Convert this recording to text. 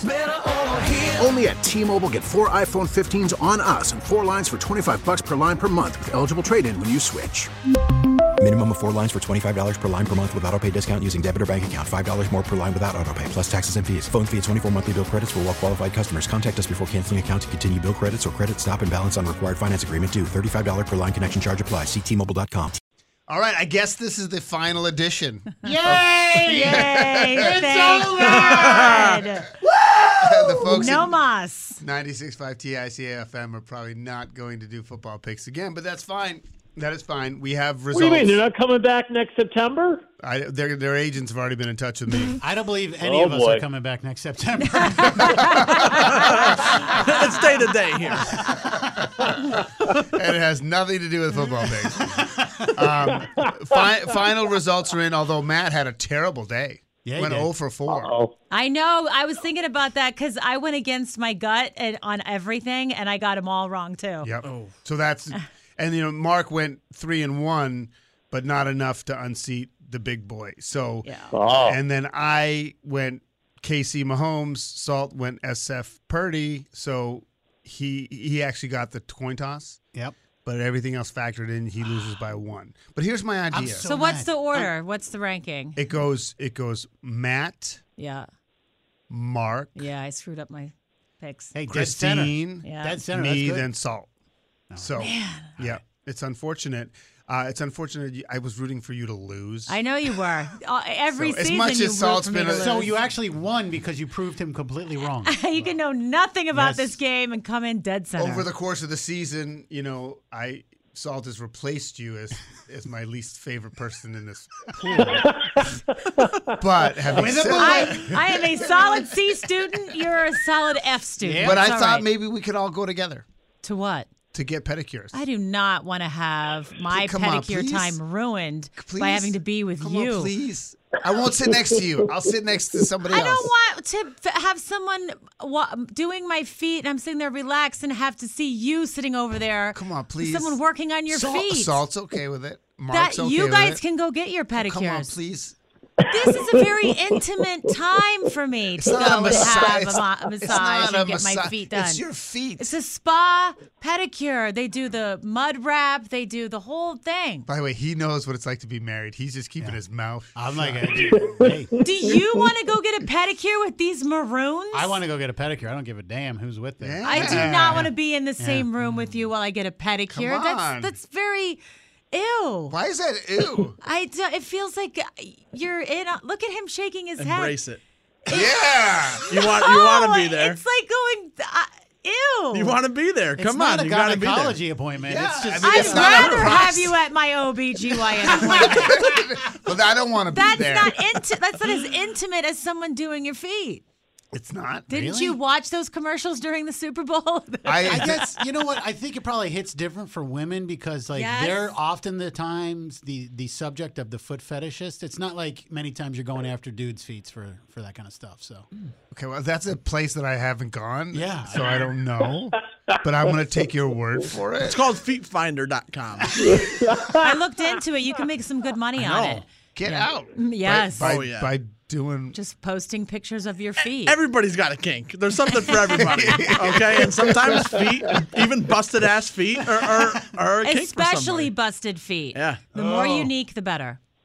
15s? Only at T Mobile get four iPhone 15s on us and four lines for 25 bucks per line per month with eligible trade in when you switch. Minimum of four lines for $25 per line per month with auto pay discount using debit or bank account. $5 more per line without auto pay, plus taxes and fees. Phone fee at 24 monthly bill credits for all well qualified customers. Contact us before canceling account to continue bill credits or credit stop and balance on required finance agreement due. $35 per line connection charge apply. Ctmobile.com. All right, I guess this is the final edition. Yay! Yay! it's over! the folks no at mas. 96.5 TICA FM are probably not going to do football picks again, but that's fine. That is fine. We have What do results. you mean? They're not coming back next September? I, their, their agents have already been in touch with me. I don't believe any Oh, of us boy. are coming back next September. it's day to day here. and it has nothing to do with football picks. Um, fi- final results are in, although Matt had a terrible day. Yeah, he Went did. 0 for 4. Oh, I know. I was thinking about that because I went against my gut and, on everything, and I got them all wrong too. Yep. So that's and you know Mark went three and one, but not enough to unseat the big boy. So Yeah. Oh. and then I went Casey Mahomes, Salt went SF Purdy, so he he actually got the coin toss, yep. but everything else factored in, he loses by one. But here's my I'm idea. so- So what's mad. the order? what's the ranking? it goes it goes Matt, Yeah, Mark, yeah. I screwed up my picks. Hey, dead center. Christine, Yeah. Dead center. me, that's good. then Salt. Oh, So yeah, it's unfortunate. Uh, it's unfortunate. you- I was rooting for you to lose. I know you were. Uh, every So, as season much you as root Salt's for me been to a- So lose. you actually won because you proved him completely wrong. you can know nothing about Yes. this game and come in dead center. over the course of the season, you know, I Salt has replaced you as as my least favorite person in this pool. but having With a said that, I, I am a solid C student. You're a solid F student. Yeah. but I It's all thought right. maybe we could all go together to what? to get pedicures. I do not want to have my Come on, pedicure please. time ruined Please? by having to be with Come on, you. please. I won't sit next to you. I'll sit next to somebody I else. don't want to f- have someone wa- doing my feet and I'm sitting there relaxed and have to see you sitting over there. Come on, please. Someone working on your Salt- feet. Salt's okay with it. Mark's that okay you with guys it. can go get your pedicures. Come on, please. This is a very intimate time for me to not a go and massa- have it's- a, ma- a it's massage not a and get my massa- feet done. It's your feet. It's a spa pedicure. They do the mud wrap. They do the whole thing. By the way, he knows what it's like to be married. He's just keeping his mouth. I'm like, shut. hey, Do you want to go get a pedicure with these maroons? I want to go get a pedicure. I don't give a damn who's with them. Yeah. I do Yeah. not want to be in the same room with you while I get a pedicure. Come on. That's that's very ew. why is that ew? I do, it feels like uh, you're in. A, look at him shaking his Embrace head. it. yeah. You want you want to be Oh, there. It's like going. Uh, ew. You want to be there. It's Come not on, a you got to be there. gynecology appointment. Yeah, It's just I mean, I'd it's not rather under have price. you at my OBGYN appointment. But I don't want to be That's there. not inti- That's not as intimate as someone doing your feet. it's not. Didn't you watch those commercials during the Super Bowl? I, I guess you know what I think it probably hits different for women because like Yes. they're often the times the the subject of the foot fetishist. It's not like many times you're going after dudes' feet for for that kind of stuff. So okay, well, that's a place that I haven't gone. Yeah. So I don't know. But I'm going to take your word for it. It's called feetfinder.com. I looked into it. You can make some good money on it. Get out. Mm, Yes. By, Oh, yeah. by doing. Just posting pictures of Eh, your feet. Everybody's got a kink. There's something for everybody. Okay, and sometimes feet, even busted ass feet, are are, are a kink Especially For somebody. busted feet. Yeah. The more unique, the better.